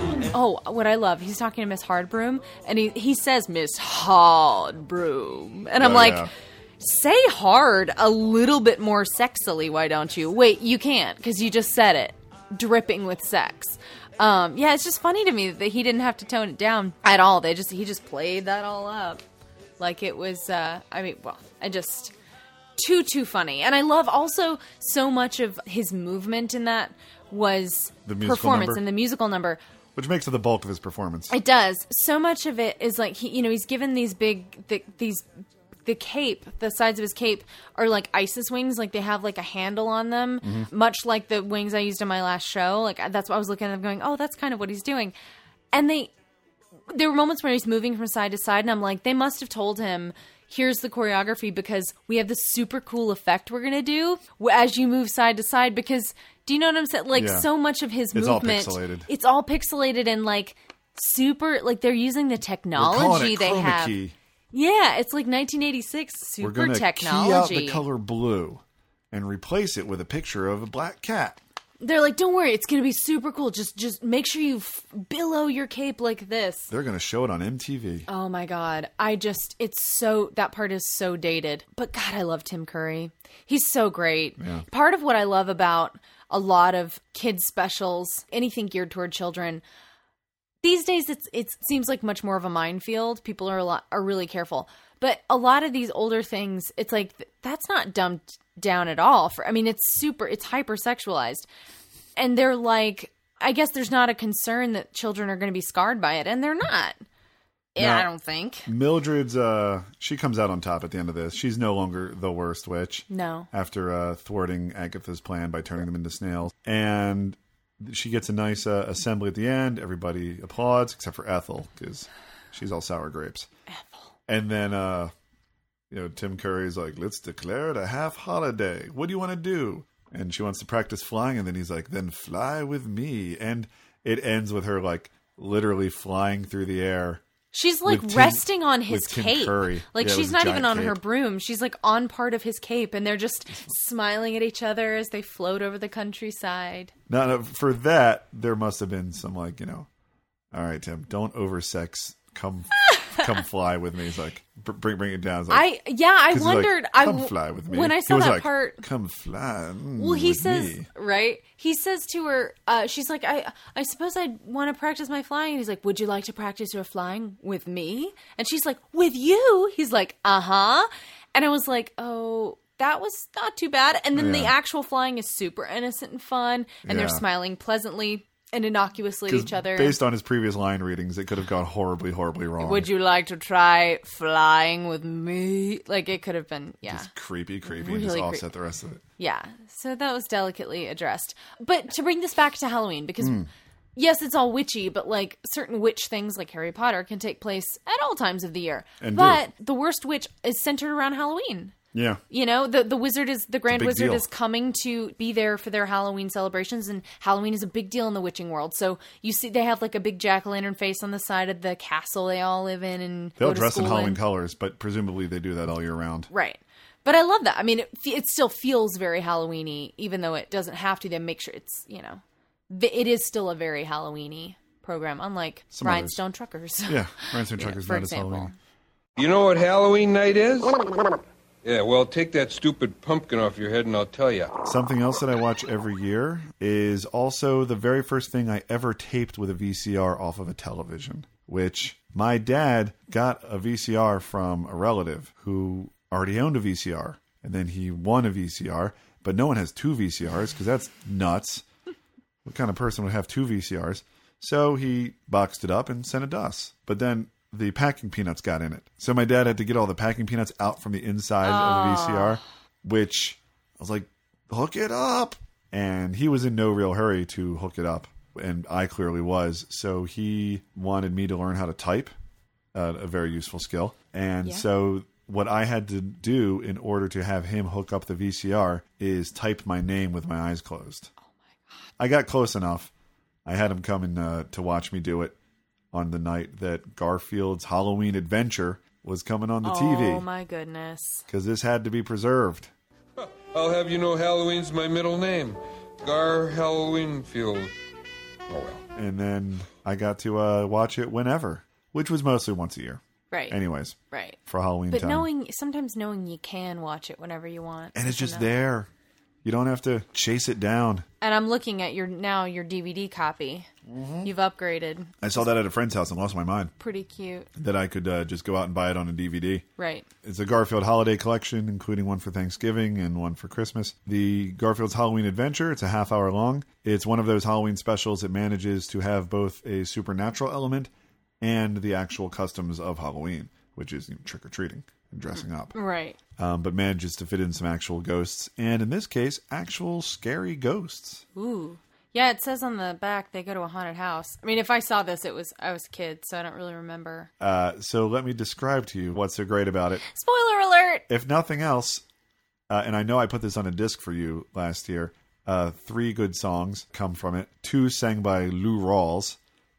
Oh, what I love, he's talking to Miss Hardbroom, and he he says Miss Hardbroom, and I'm Oh, like. yeah. Say hard a little bit more sexily, why don't you? Wait, you can't because you just said it, dripping with sex. Um, yeah, it's just funny to me that he didn't have to tone it down at all. They just he just played that all up like it was. Uh, I mean, well, I just too too funny, and I love also so much of his movement in that was The musical performance number? and the musical number. Which makes it the bulk of his performance. It does. So much of it is like he, you know, he's given these big, the, these, the cape, the sides of his cape are like ISIS wings, like they have like a handle on them, Mm-hmm. Mhm. much like the wings I used in my last show. Like I- that's what I was looking at them going, oh, that's kind of what he's doing. And they, there were moments where he's moving from side to side, and I'm like, they must have told him. Here's the choreography because we have this super cool effect we're gonna do w- as you move side to side. Because do you know what I'm saying? Like Yeah. so much of his It's all movement, pixelated. it's all pixelated and like super like they're using the We're calling technology it they chroma have. key. Yeah, it's like 1986 We're super going to key out technology. the color blue and replace it with a picture of a black cat. They're like, "Don't worry, it's going to be super cool. Just just make sure you f- billow your cape like this." They're going to show it on MTV. Oh my god. I just it's so that part is so dated. But god, I love Tim Curry. He's so great. Yeah. Part of what I love about a lot of kids specials, anything geared toward children, these days it's it seems like much more of a minefield. People are a lot are really careful, but a lot of these older things, it's like th- that's not dumbed down at all. For I mean, it's super, it's hypersexualized, and they're like, I guess there's not a concern that children are going to be scarred by it, and they're not. Yeah, No. I don't think. Mildred's, uh, she comes out on top at the end of this. She's no longer the worst witch. No. After uh, thwarting Agatha's plan by turning them into snails. And she gets a nice uh, assembly at the end. Everybody applauds, except for Ethel, because she's all sour grapes. Ethel. And then, uh, you know, Tim Curry's like, let's declare it a half holiday. What do you want to do? And she wants to practice flying. And then he's like, then fly with me. And it ends with her, like, literally flying through the air She's like With Tim- resting on his with Tim cape. Curry. Like Yeah, it was she's a not giant even on cape. her broom. She's like on part of his cape and they're just smiling at each other as they float over the countryside. No, no, for that there must have been some like you know, all right, Tim, don't oversex. Come, come fly with me. He's like, br- bring bring it down. It's like- I- yeah, I 'cause he's like, wondered- I come w- fly with me. when I He saw was that like, part- Come fly. mm, Well, he with says, me." right? He says to her, uh, she's like, I, I suppose I want to practice my flying. He's like, Would you like to practice your flying with me? And she's like, With you? He's like, Uh huh. And I was like, Oh, that was not too bad. And then the Yeah. actual flying is super innocent and fun, and they're Yeah. smiling pleasantly and innocuously at 'Cause each other. Based on his previous line readings, it could have gone horribly, horribly wrong. Would you like to try flying with me? Like, it could have been, yeah. creepy, creepy, and Really just creep- offset the rest of it. Yeah, so that was delicately addressed. But to bring this back to Halloween, because Mm. yes, it's all witchy, but like certain witch things like Harry Potter can take place at all times of the year. And do. but the worst witch is centered around Halloween. Yeah, You know, the the wizard is the grand big wizard deal. is coming to be there for their Halloween celebrations, and Halloween is a big deal in the witching world. So you see, they have like a big jack o' lantern face on the side of the castle they all live in, and they'll go to dress in school Halloween colors, but presumably they do that all year round. Right. But I love that. I mean, it, fe- it still feels very Halloweeny, even though it doesn't have to. Then make sure it's you know, th- it is still a very Halloweeny program, unlike Some others. Rhinestone Truckers. Yeah, Ransom Truckers for not as example. Halloween. You know what Halloween night is? Yeah, well, take that stupid pumpkin off your head and I'll tell you. Something else that I watch every year is also the very first thing I ever taped with a VCR off of a television, which my dad got a VCR from a relative who already owned a VCR. And then he won a VCR, but no one has two VCRs because that's nuts. What kind of person would have two VCRs? So he boxed it up and sent it to us. But then the packing peanuts got in it. So my dad had to get all the packing peanuts out from the inside of the Aw. VCR, which I was like, hook it up. And he was in no real hurry to hook it up. And I clearly was. So he wanted me to learn how to type, uh, a very useful skill. And Yeah. so what I had to do in order to have him hook up the VCR is type my name with my eyes closed. I got close enough. I had him coming uh, to watch me do it on the night that Garfield's Halloween Adventure was coming on the Oh TV my goodness! because this had to be preserved. I'll have you know Halloween's my middle name. Gar Halloweenfield. And then I got to uh, watch it whenever, which was mostly once a year. Right. Anyways. Right. For Halloween But time. knowing sometimes knowing you can watch it whenever you want, and it's you just know. there. You don't have to chase it down. And I'm looking at your now your DVD copy. Mm-hmm. You've upgraded. I saw that at a friend's house and lost my mind Pretty cute, that I could uh, just go out and buy it on a DVD. right? It's a Garfield holiday collection, including one for Thanksgiving and one for Christmas. The Garfield's Halloween Adventure, it's a half hour long. It's one of those Halloween specials that manages to have both a supernatural element and the actual customs of Halloween, which is you know, trick or treating and dressing up. Right. Um, but manages to fit in some actual ghosts, and in this case, actual scary ghosts. Ooh. Yeah, it says on the back they go to a haunted house. I mean, if I saw this, it was I was a kid, so I don't really remember. Uh, so let me describe to you what's so great about it. Spoiler alert. If nothing else, uh, and I know I put this on a disc for you last year, uh, three good songs come from it. Two sang by Lou Rawls,